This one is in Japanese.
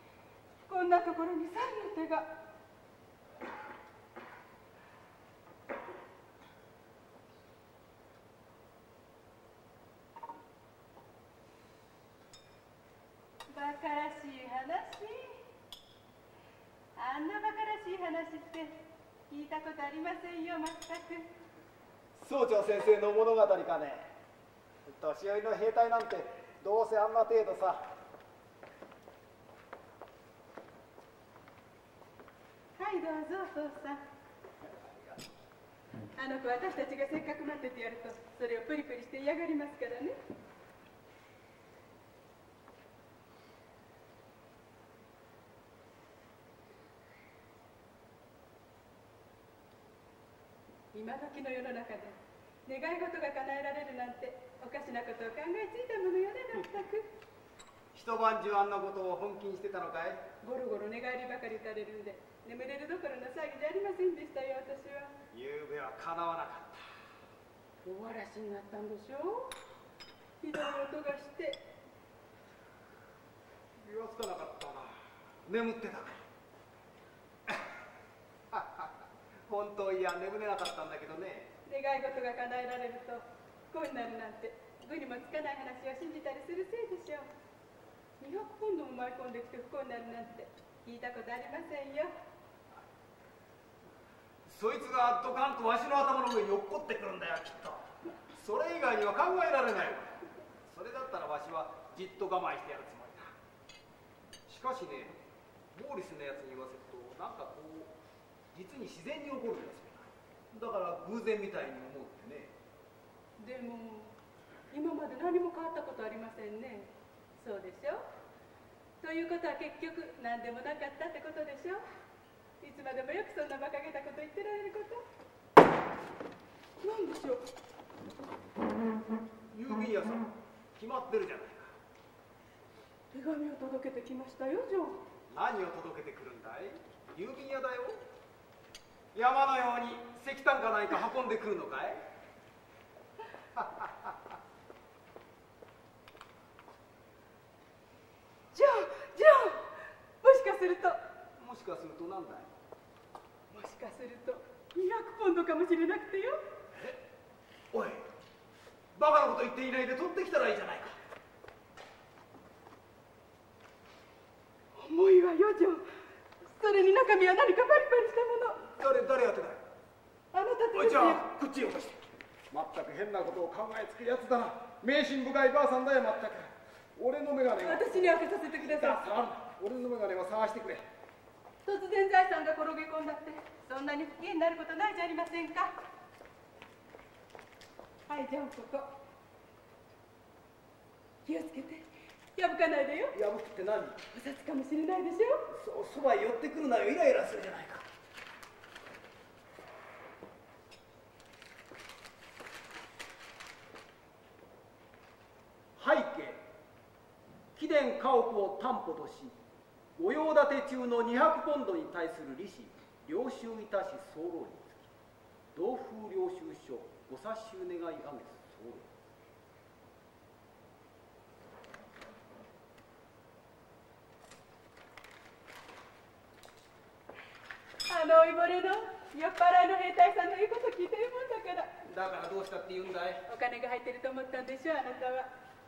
こんなところに猿の手が。バカらしい話？あんなバカらしい話って聞いたことありませんよ全く。総長先生の物語かね。年寄りの兵隊なんてどうせあんな程度さ。いどうぞお父さんあの子私たちがせっかく待っててやるとそれをプリプリして嫌がりますからね。今時の世の中で願い事が叶えられるなんておかしなことを考えついたものよね全く。一晩中あんなことを本気にしてたのかい？ゴロゴロ寝返りばかり打たれるんで眠れるどころの騒ぎじゃありませんでしたよ私は。夕べはかなわなかった。大嵐になったんでしょ？ひどい音がして。気がつかなかったな。眠ってた 本当いや眠れなかったんだけどね。願い事が叶えられると不幸になるなんて具にもつかない話を信じたりするせいでしょう。200ポンドも舞い込んできて不幸になるなんて聞いたことありませんよそいつがドカンとわしの頭の上に落っこってくるんだよきっと。それ以外には考えられない。それだったらわしはじっと我慢してやるつもりだ。しかしねモーリスのやつに言わせるとなんかこう実に自然に起こるんですよだから偶然みたいに思ってね。でも今まで何も変わったことありませんね。そうでしょ？ということは結局何でもなかったってことでしょ？いつまでもよくそんな馬鹿げたこと言ってられること？何でしょう？郵便屋さん決まってるじゃないか。手紙を届けてきましたよジョン。何を届けてくるんだい？郵便屋だよ。山のように石炭か何か運んでくるのかい？ジョンジョン。もしかすると。もしかすると何だい？かすると200ポンドかもしれなくてよ。おいバカなこと言っていないで取ってきたらいいじゃないか。重いわよジョンそれに中身は何かパリパリしたもの。誰誰やってだい？あなたおいじゃあ口を落として。まったく変なことを考えつくやつだな。迷信深いばあさんだよまったく。俺の眼鏡は私に開けさせてください。さあ俺の眼鏡は探してくれ突然財産が転げ込んだってそんなに不機嫌になることないじゃありませんか。はいジョンここ。気をつけて。破かないでよ。破くって何？お札かもしれないでしょ。そそばへ寄ってくるなよ。イライラするじゃないか。背景。貴殿家屋を担保とし御用立て中の200ポンドに対する利子領収いたし候につき同風領収書ご冊収願いあげ候あの老いぼれの酔っ払いの兵隊さんの言うこと聞いてるもんだから。だからどうしたって言うんだい？お金が入ってると思ったんでしょあなたは